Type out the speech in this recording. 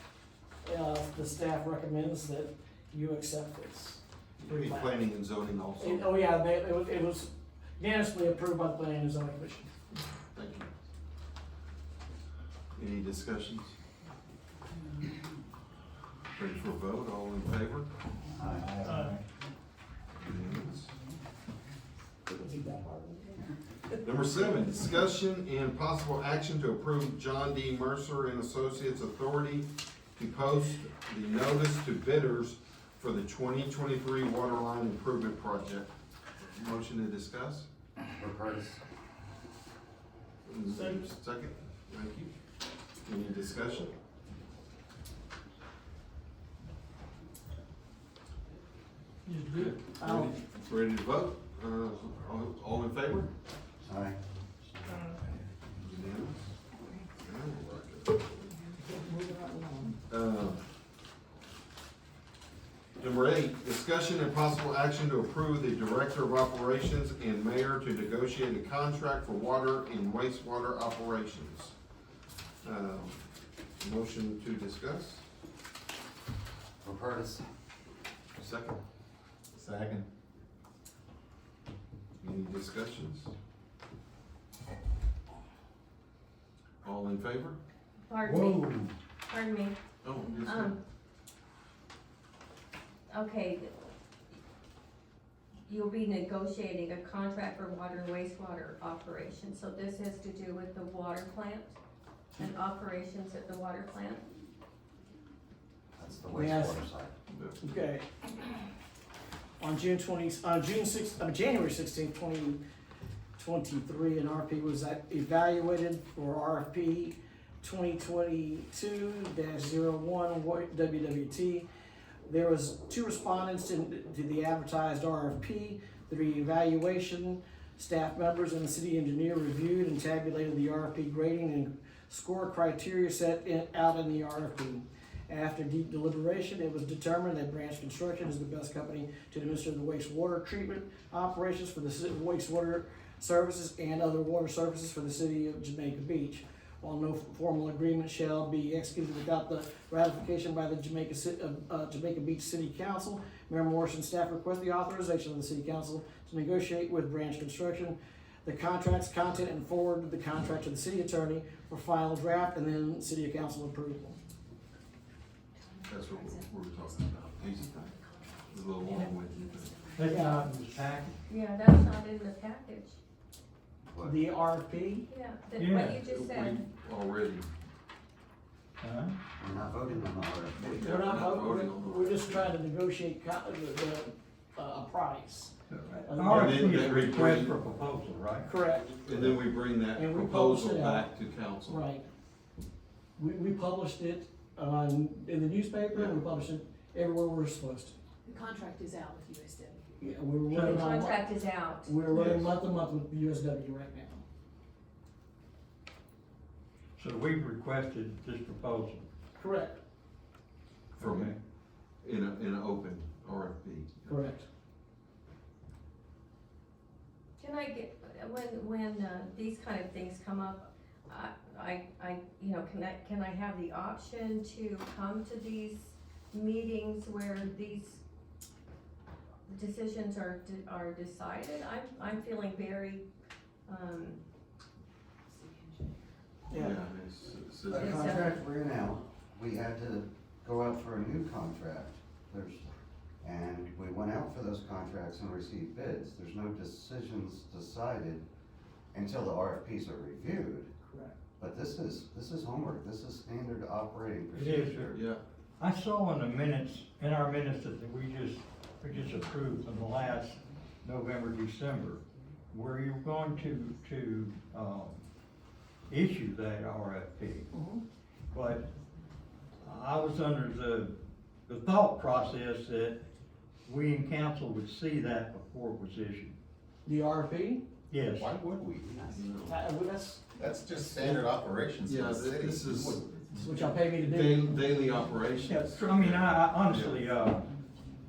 Uh, the staff recommends that you accept this. We need planning and zoning And, also, oh yeah, they, it was, it was unanimously approved by the planning and zoning commission. thank you. Any discussions? Ready for a vote, all in favor? Uh, Unanimous. Keep that part of Number seven, discussion and possible action to approve John D. Mercer and Associates Authority to post the notice to bidders for the twenty twenty-three water line improvement project. Motion to discuss? Or Curtis? Second, thank you. Any discussion? it. Um, Ready to vote? Uh, all- all in favor? Aye. Um, Number eight, discussion and possible action to approve the Director of Operations and Mayor to negotiate a contract for water and wastewater operations. Um, Motion to discuss, Or Curtis? second? Second. Any discussions? All in favor? Pardon me, pardon me, Oh, yes, ma'am. um. Okay. You'll be negotiating a contract for water and wastewater operations, so this has to do with the water plant and operations at the water plant? That's the Yes. wastewater side. Okay. On June twenty, uh, June six, uh, January sixteenth, twenty twenty-three, an RP was ac- evaluated for RFP twenty twenty-two dash zero one WWT. There was two respondents to, to the advertised RFP. The reevaluation, staff members and the city engineer reviewed and tabulated the RFP grading and score criteria set in, out in the RFP. After deep deliberation, it was determined that Branch Construction is the best company to administer the wastewater treatment operations for the ci- wastewater services and other water services for the city of Jamaica Beach. While no formal agreement shall be executed without the ratification by the Jamaica Ci- uh, uh, Jamaica Beach City Council, Mayor Morris and staff request the authorization of the city council to negotiate with Branch Construction the contracts, content, and forward the contract to the city attorney for final draft and then city council approval. That's what we're- we were talking about, easy thing, a little long-winded. but- That's not in the packet. Yeah, that's not in the package, What? The RFP, yeah, that, what you Yeah. just said, We Already. Huh? We're not voting on the RFP. we're not, Not voting we're, on the- we're just trying to negotiate co- the, the, uh, price. The RFP is a request for proposal, right? Correct, And then we bring that And we publish proposal it out. back to council. right. We, we published it, um, in the newspaper, and we published it everywhere we're supposed to. The contract is out with USW. Yeah, we're the running on, mon- contract is out. we're running Yes. month to month with the USW right now. So we've requested this proposal. Correct, Okay. From, in a, in an open RFP. correct. Can I get, when, when, uh, these kind of things come up, I, I, I, you know, can I, can I have the option to come to these meetings where these decisions are, de- are decided? I'm, I'm feeling very, um, Yeah, it's- it's- The it's- contract we're in now, we had to go out for a new contract There's And we went out for those contracts and received bids. There's no decisions decided until the RFPs are reviewed. Correct. But this is, this is homework. This is standard operating It is, procedure. Yeah, I saw in the minutes, in our minutes that we just, we just approved in the last November, December, where you're going to, to, um, issue that RFP. Mhm. But I was under the, the thought process that we in council would see that before it was issued. the RFP, Yes. Why would we? no. uh, that's, That's just standard operations yeah, for the th- city. this You is wouldn't. that's what y'all pay me to do. daily, daily operations. Yes, I mean, I, I honestly, uh,